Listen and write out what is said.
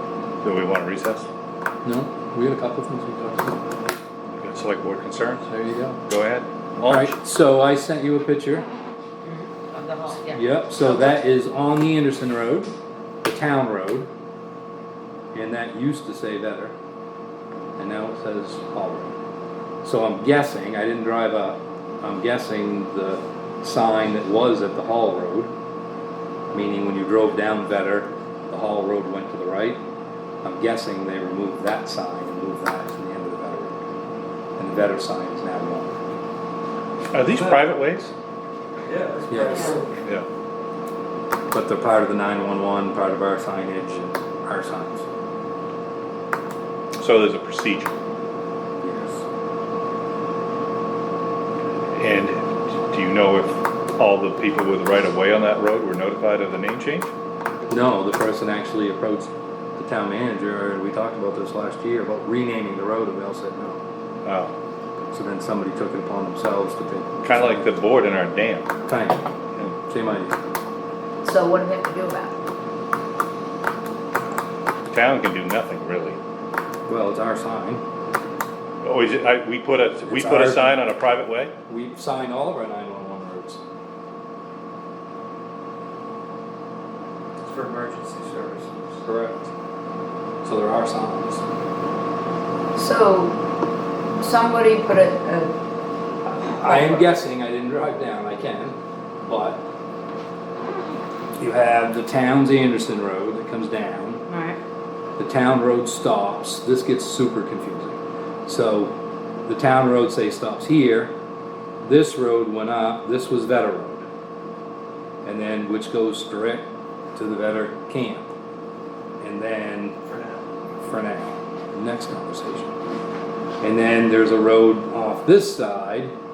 do we want to recess? No, we had a couple of things we talked about, We got Select board concerns, there you go. go ahead. All Launch. right, so I sent you a picture. Of the whole, yeah. Yep, so that is on the Anderson Road, the town road. And that used to say Vetter. And now it says Hall Road. So I'm guessing, I didn't drive up, I'm guessing the sign that was at the Hall Road, meaning when you drove down Vetter, the Hall Road went to the right. I'm guessing they removed that sign and moved that to the end of the Vetter Road. And the Vetter sign is now gone. Are these private ways? Yeah, it's Yes. pretty Yeah. But they're part of the 911, part of our signage, and our signs. So there's a procedure. And do you know if all the people with right of way on that road were notified of the name change? No, the person actually approached the town manager, and we talked about this last year, about renaming the road, and they all said no. Oh, So then somebody took it upon themselves to pick. kind of like the board in our dam. Kind of, same idea. So what do we have to do about it? Town can do nothing really. Well, it's our sign. Oh, is it, I, we put a, we It's put a our- sign on a private way? We've signed all of our 911 roads. close. It's for emergency services. Correct. So there are signs. So, somebody put a, a, I am guessing, I didn't drive down, I can, but you have the town's Anderson Road that comes down. alright, the town road stops, this gets super confusing. So the town road, say, stops here, this road went up, this was Vetter Road. And then, which goes direct to the Vetter camp. And then For now. for now. Next conversation. And then there's a road off this side,